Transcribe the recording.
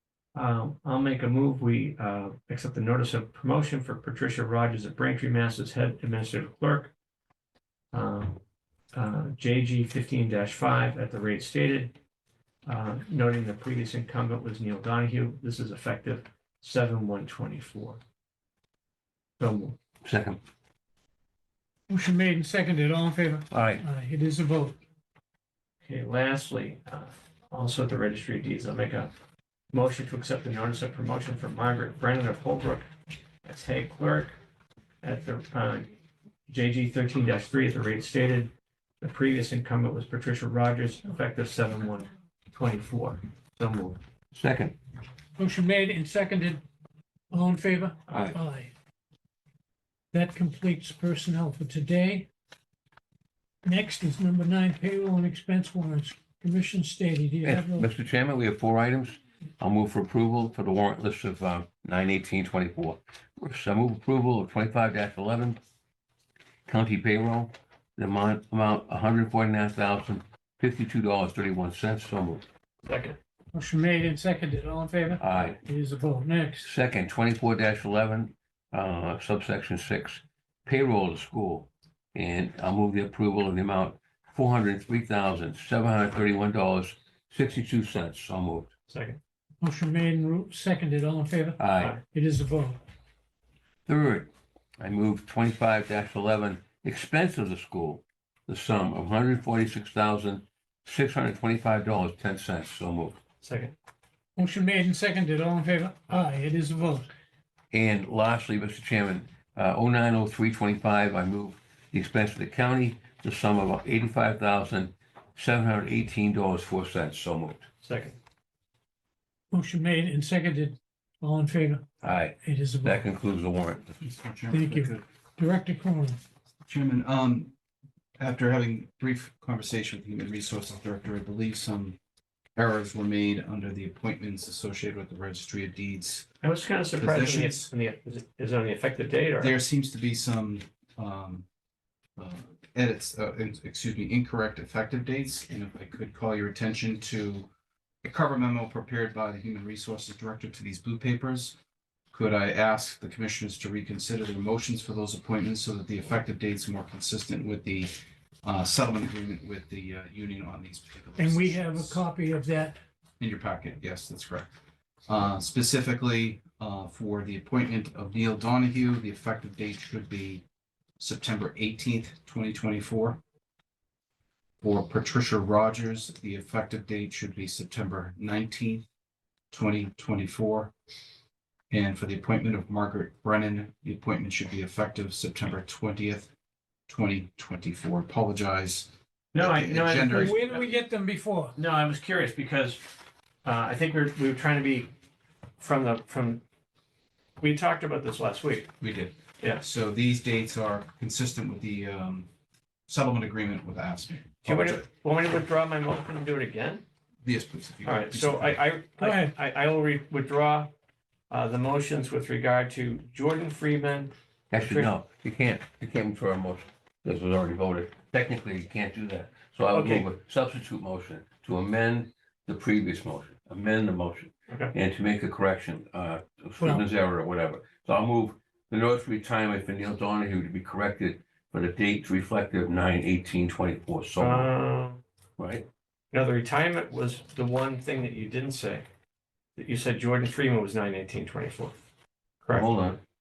Uh, I'll make a move. We, uh, accept the notice of promotion for Patricia Rogers of Braintree, Mass. as head administrative clerk. Um, uh, JG fifteen five at the rate stated. Uh, noting the previous incumbent was Neil Donahue. This is effective seven one twenty-four. So moved. Second. Motion made and seconded, all in favor? Aye. Aye, It is a vote. Okay, lastly, uh, also at the registry of deeds, I'll make a motion to accept the notice of promotion for Margaret Brennan of Holbrook as head clerk at the uh, JG thirteen three at the rate stated. The previous incumbent was Patricia Rogers, effective seven one twenty-four. So moved. Second. Motion made and seconded, all in favor? Aye. Aye. That completes personnel for today. Next is number nine payroll and expense warrants. Commission stated, do you Yes, have those? Mr. Chairman, we have four items. I'll move for approval for the warrant list of uh, nine eighteen twenty-four. First, I move approval of twenty-five eleven county payroll, the amount, amount one hundred forty-nine thousand fifty-two dollars thirty-one cents. So moved. Second. Motion made and seconded, all in favor? Aye. It is a vote. Next, Second, twenty-four eleven, uh, subsection six, payroll to school. And I'll move the approval of the amount four hundred three thousand, seven hundred thirty-one dollars, sixty-two cents. So moved. Second. motion made and ru- seconded, all in favor? Aye. It is a vote. Third, I move twenty-five eleven, expense of the school, the sum of one hundred forty-six thousand, six hundred twenty-five dollars, ten cents. So moved. Second. Motion made and seconded, all in favor? Aye, it is a vote. And lastly, Mr. Chairman, oh nine oh three twenty-five, I move the expense of the county, the sum of eighty-five thousand, seven hundred eighteen dollars, four cents, so moved. Second. Motion made and seconded, all in favor? All right, It is a that vote. concludes the warrant. Mr. Chairman, if Thank I you. could. Director Cronin. Chairman, um, after having a brief conversation with the Human Resources Director, I believe some errors were made under the appointments associated with the Registry of Deeds. I was kind of surprised when Positions. the- when the- is it- is it on the effective date or? There seems to be some, um, uh, edits, uh, in- excuse me, incorrect effective dates. And if I could call your attention to a cover memo prepared by the Human Resources Director to these blue papers. Could I ask the commissioners to reconsider their motions for those appointments so that the effective date's more consistent with the uh, settlement agreement with the uh, union on these particular. And we have a positions? copy of that. In your packet, yes, that's correct. Uh, specifically, uh, for the appointment of Neil Donahue, the effective date should be September eighteenth, twenty twenty-four. For Patricia Rogers, the effective date should be September nineteenth, twenty twenty-four. And for the appointment of Margaret Brennan, the appointment should be effective September twentieth, twenty twenty-four. Apologize. No, I, no, I. Gender. Where did we get them before? No, I was curious because uh, I think we're, we were trying to be from the, from, we talked about this last week. We did. Yeah. So these dates are consistent with the um, settlement agreement with ASME. Do you want to, want me to withdraw my motion and do it again? Yes, please. if you- All right, so I, I, Go ahead. I, I will re- withdraw uh, the motions with regard to Jordan Freeman. Actually, no, you can't, you can't withdraw a motion, this was already voted, technically, you can't do that. So I would Okay. move a substitute motion to amend the previous motion, amend the motion. Okay. And to make a correction, uh, Scrivener's error or whatever. So I'll move the notice of retirement for Neil Donahue to be corrected for the date reflective nine eighteen twenty-four, so, moved, Um, right? No, the retirement was the one thing that you didn't say. That you said Jordan Freeman was nine eighteen twenty-four. Correct. Hold on.